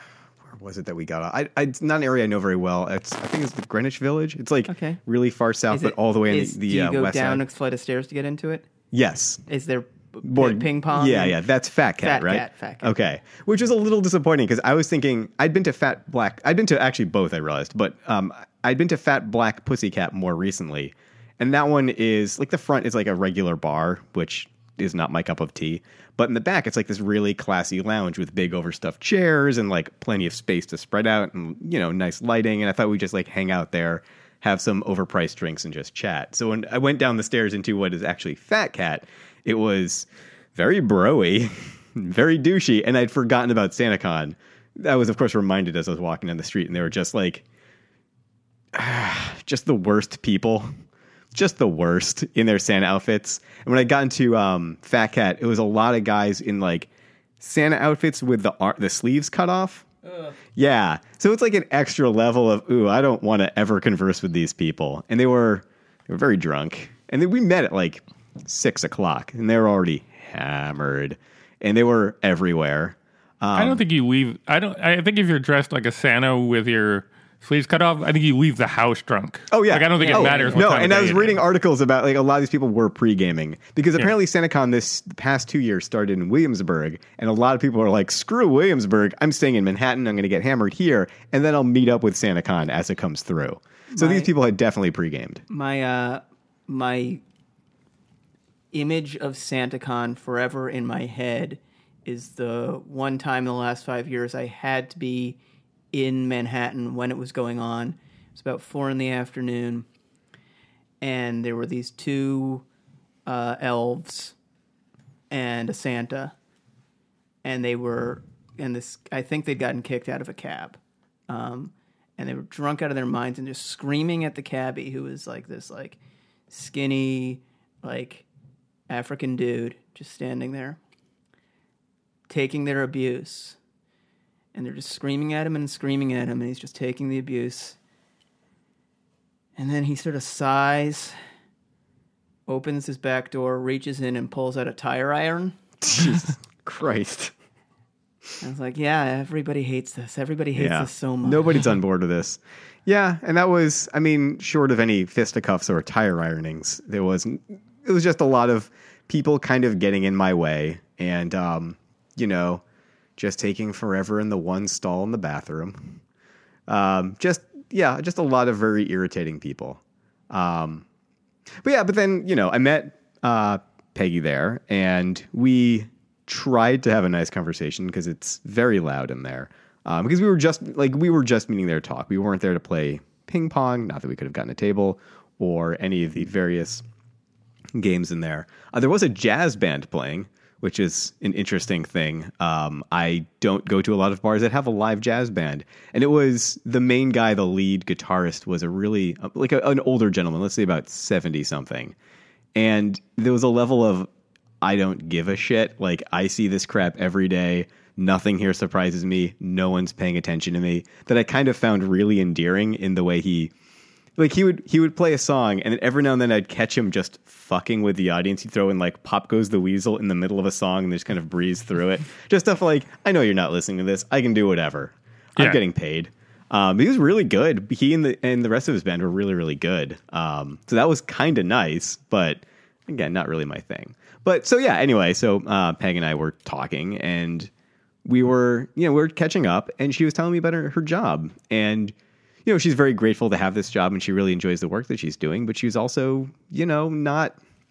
where was it that we got? I, I it's not an area I know very well. It's I think it's the Greenwich Village. It's like Okay. really far south, but all the way in is- the, the do you uh, go west down side. a flight of stairs to get into it? Yes, Is there board ping pong? Yeah, yeah, that's Fat Cat, Fat right? Cat, Fat Cat. Okay, which was a little disappointing because I was thinking I'd been to Fat Black. I'd been to actually both. I realized, but um, I'd been to Fat Black Pussycat more recently, and that one is like the front is like a regular bar, which is not my cup of tea. But in the back, it's like this really classy lounge with big overstuffed chairs and like plenty of space to spread out and you know nice lighting. And I thought we'd just like hang out there, have some overpriced drinks, and just chat. So when I went down the stairs into what is actually Fat Cat, it was very broy, very douchey, and I'd forgotten about SantaCon. I was, of course, reminded as I was walking down the street, and they were just like, just the worst people, just the worst in their Santa outfits. And when I got into um, Fat Cat, it was a lot of guys in like Santa outfits with the ar- the sleeves cut off. Yeah, so it's like an extra level of ooh, I don't want to ever converse with these people, and they were they were very drunk, and then we met at like six o'clock, and they were already hammered, and they were everywhere. I don't think you leave. I don't. I think if you're dressed like a Santa with your sleeves cut off, I think you leave the house drunk. Oh yeah, Like I don't think Oh, it matters. What No, time of and I was reading is. articles about like a lot of these people were pre gaming because apparently SantaCon this past two years started in Williamsburg, and a lot of people are like, "Screw Williamsburg! I'm staying in Manhattan. I'm going to get hammered here, and then I'll meet up with SantaCon as it comes through." So My- these people had definitely pre gamed. My uh my image of SantaCon forever in my head is the one time in the last five years I had to be in Manhattan when it was going on. It was about four in the afternoon, and there were these two uh, elves and a Santa, and they were and this I think they'd gotten kicked out of a cab. Um, and they were drunk out of their minds and just screaming at the cabbie who was like this like skinny like African dude just standing there taking their abuse and they're just screaming at him and screaming at him and he's just taking the abuse and then he sort of sighs opens his back door reaches in and pulls out a tire iron Jesus Christ! I was like, yeah, everybody hates this. Everybody hates Yeah, this so much. nobody's on board with this. Yeah, and that was, I mean, short of any fisticuffs or tire ironings, there was, it was just a lot of people kind of getting in my way, and um, you know, just taking forever in the one stall in the bathroom. Um, just yeah, just a lot of very irritating people. Um, but yeah, but then you know, I met uh, Peggy there, and we tried to have a nice conversation because it's very loud in there. Um, because we were just like we were just meeting there to talk. We weren't there to play ping pong. Not that we could have gotten a table or any of the various games in there. Uh, there was a jazz band playing, which is an interesting thing. Um, I don't go to a lot of bars that have a live jazz band, and it was the main guy, the lead guitarist, was a really uh, like a, an older gentleman, let's say about seventy something, And there was a level of I don't give a shit. Like I see this crap every day. Nothing here surprises me. No one's paying attention to me. That I kind of found really endearing in the way he like he would he would play a song and then every now and then I'd catch him just fucking with the audience. He'd throw in like Pop Goes the Weasel in the middle of a song and just kind of breeze through it. Just stuff like, I know you're not listening to this. I can do whatever. I'm getting paid. Um, he was really good. He and the and the rest of his band were really, really good. Um, so that was kind of nice, but again, not really my thing. But so yeah, anyway, so uh, Peg and I were talking and we were, you know, we were catching up and she was telling me about her, her job. And, you know, she's very grateful to have this job and she really enjoys the work that she's doing, but she was also, you know, not,